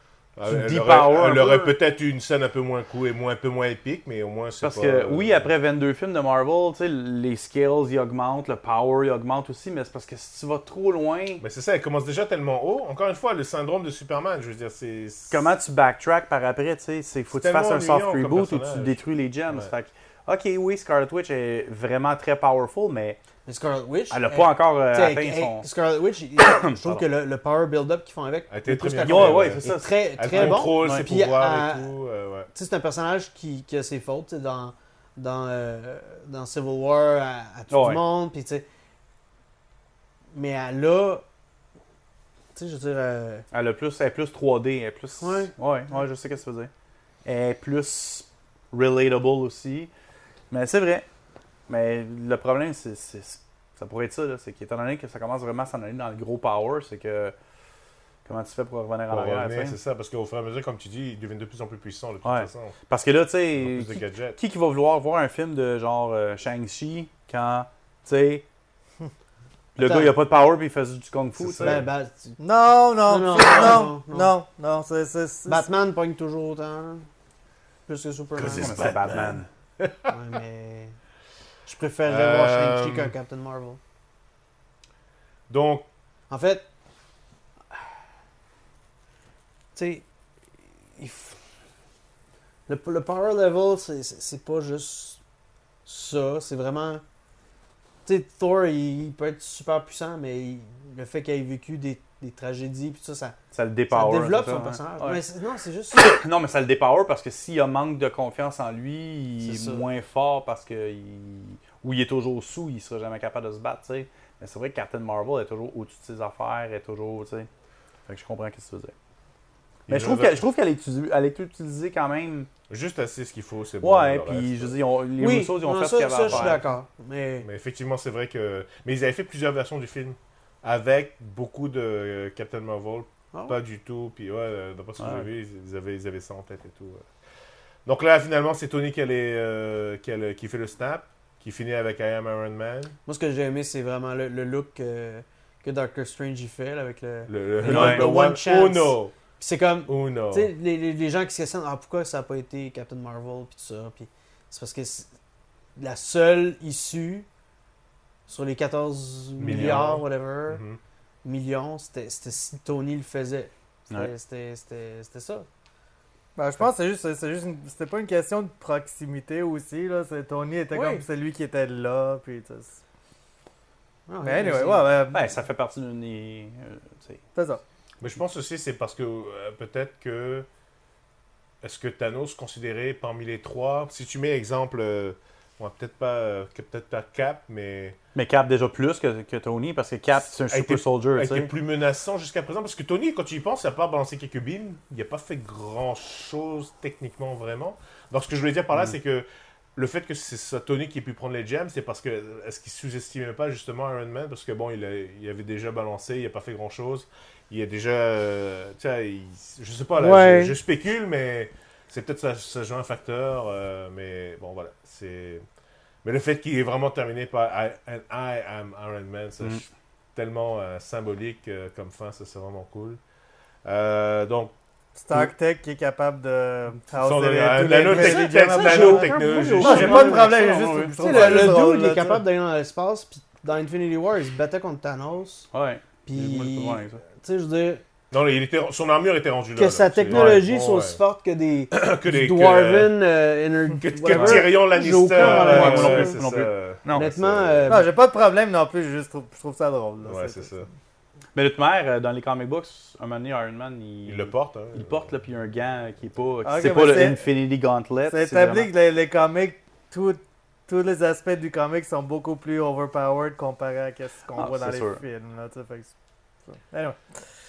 Ah, Tu Elle dis aurait, power un elle aurait peu. peut-être eu une scène un peu moins cool et moins, un peu moins épique, mais au moins c'est Parce pas, que euh, oui, après 22 films de Marvel, tu sais, les skills ils augmentent, le power il augmente aussi, mais c'est parce que si tu vas trop loin, Mais c'est ça, elle commence déjà tellement haut. Encore une fois, le syndrome de Superman, je veux dire, c'est. c'est- comment tu backtrack par après, tu sais, c'est faut que C'est tu fasses tellement un soft ennuyant comme reboot ou tu personnage. détruis les gems. Ouais. Fait que, ok, oui, Scarlet Witch est vraiment très powerful, mais Mais Scarlet Witch. elle n'a pas encore euh, tu sais, atteint elle- son. elle- Scarlet Witch, il- je trouve Pardon. que le, le power build-up qu'ils font avec. Elle était est très plus bien qu'à- faite. Ouais, ouais, est c'est ça. très, Elle très bon. contrôle ses Puis, pouvoirs euh, et tout. euh, ouais. Tu sais, c'est un personnage qui, qui a ses fautes tu sais, dans, dans, euh, dans Civil War à, à tout Ouais. le monde. Puis, tu sais. Mais elle a. Tu sais, je veux dire. euh, Elle, a plus, elle est plus 3D, elle est plus. Ouais. ouais, ouais, je sais ce que ça veut dire. Elle est plus relatable aussi. Mais c'est vrai. Mais le problème, c'est, c'est- ça pourrait être ça, là. c'est qu'étant donné que ça commence vraiment à s'en aller dans le gros power, c'est que. Comment tu fais pour revenir en Pour arrière revenir, tu sais? c'est ça, parce qu'au fur et à mesure, comme tu dis, ils deviennent de plus en plus puissants de toute Ouais. façon. Parce que là, tu Ils sais, ont Plus de gadgets. qui qui va vouloir voir un film de genre euh, Shang-Chi quand, tu sais, le Attends. gars il a pas de power puis il fait du kung fu, C'est tu sais. ça. ben, ben, tu- Non, non, non, Non, non, non, non, Bah, non, non, c'est- c'est- c'est- Batman pogne toujours autant. là. Plus que Superman. Que Ouais, mais c'est- Ouais, c'est Batman. mais. Je préférerais Euh, voir Shang-Chi qu'un Captain Marvel. Donc, En fait. Tu sais. il f- Le, le power level, c'est- c'est c'est pas juste ça. C'est vraiment. Tu sais, Thor, il, il peut être super puissant, mais il- le fait qu'il ait vécu des, des tragédies, puis tout ça, ça, Ça le ça dépower. développe c'est ça, son hein? personnage. ouais. Ouais. Mais c'est- non, c'est juste. Non, mais ça le dépower parce que s'il a manque de confiance en lui, il est, C'est ça. moins fort parce que il- ou il est toujours sous, il sera jamais capable de se battre, tu sais. Mais c'est vrai que Captain Marvel est toujours au-dessus de ses affaires, est toujours, tu sais. Fait que je comprends ce que tu veux dire. Mais ils je trouve ont- qu'elle je trouve qu'elle est, utilisée- elle est utilisée quand même. Juste assez ce qu'il faut, c'est bon. Ouais, le puis reste, euh, je dis, ils ont- les Russos, ils ont non, fait ça, ce qu'il y avait ça, à je suis faire. d'accord. Mais Mais effectivement, c'est vrai que. Mais ils avaient fait plusieurs versions du film avec beaucoup de euh, Captain Marvel, Ah ouais? pas du tout. Puis ouais, euh, d'après ce que Ouais. j'ai vu, ils- ils avaient, ils avaient ça en tête et tout. ouais. Donc là, finalement, c'est Tony qui, a les, euh, qui, a le- qui fait le snap, qui finit avec I Am Iron Man. moi, ce que j'ai aimé, c'est vraiment le, le look que, que Doctor Strange y fait là, avec le. Le, le- Le one- le le one chance. Uno! Puis c'est comme, Uno! tu sais, les, les- les gens qui se questionnent, ah pourquoi ça n'a pas été Captain Marvel puis tout ça, puis c'est parce que c'est la seule issue sur les 14 Millions. milliards, whatever, Mhm. millions, c'était c'était si Tony le faisait. C'était Ouais. c'était- c'était- c'était ça. Ben, je pense que c'est juste, c'est juste, une- c'était pas une question de proximité aussi là. c'est- Tony était Oui. comme celui qui était là, puis. tu sais. Ah, Mais anyway, c'est- ouais, ben, Ben, ça fait partie d'une. euh, tu sais. c'est ça. Mais je pense aussi c'est parce que euh, peut-être que est-ce que Thanos considéré parmi les trois Si tu mets exemple, euh, ouais, peut-être pas euh, que- peut-être pas Cap, mais Mais Cap déjà plus que, que Tony parce que Cap c'est un Elle super était- soldier, a tu été sais. plus menaçant jusqu'à présent parce que Tony, quand tu y penses, à part balancer quelques billes, il n'a pas fait grand chose techniquement vraiment. Donc ce que je voulais dire par là, Mm. c'est que le fait que c'est ça Tony qui ait pu prendre les gems, c'est parce que est-ce qu'il sous-estimait pas justement Iron Man parce que bon, il, a- il avait déjà balancé, il a pas fait grand chose. Il a déjà, euh, tu sais, il- je sais pas là, Ouais. je, je spécule, mais c'est peut-être ça, ça joue un facteur, euh, mais bon voilà, c'est. Mais le fait qu'il est vraiment terminé par I, and I am Iron Man, c'est Mm. tellement euh, symbolique euh, comme fin, ça c'est vraiment cool. Euh, donc, StarkTech qui est capable de sont- houser euh, tous la les- nano- les tech- gamins. Ça, j'ai nano- aucun technologie. problème. Non, j'ai pas de problème, Ouais, j'ai juste. ouais. je Tu trouve sais, ça le, le juste dude, drôle, il est là, capable d'aller dans l'espace, puis dans Infinity War, il se battait contre Thanos, Ouais. puis... Moi, je peux voir Tu avec ça. sais, je veux dire, non, il était, son armure était rendue là. que là, sa tu sais. technologie Ouais, soit ouais. aussi forte que des que les que- Hmm. Dwarven euh, Ener- que, que whatever. Tyrion J'ai aucun Lannister. problème. Ouais, moi non ouais, plus, c'est moi non ça. plus. Non. Honnêtement, Ouais, euh, c'est- Non, j'ai pas de problème non plus, je juste trouve, je trouve ça drôle. là, Ouais, c'est ça. Mais de toute manière, euh, dans les comic books, un moment donné, Iron Man, il, Il le porte. Hein, Il porte, là, puis il y a un gant qui est pas. Ah, ok, c'est mais pas le c'est- Infinity Gauntlet. C'est vraiment- établi que les, les comics, tout- tous les aspects du comic sont beaucoup plus overpowered comparé à ce qu'on Ah, voit dans c'est les sûr. films. Là, tu sais, fait que c'est- c'est ça. Anyway,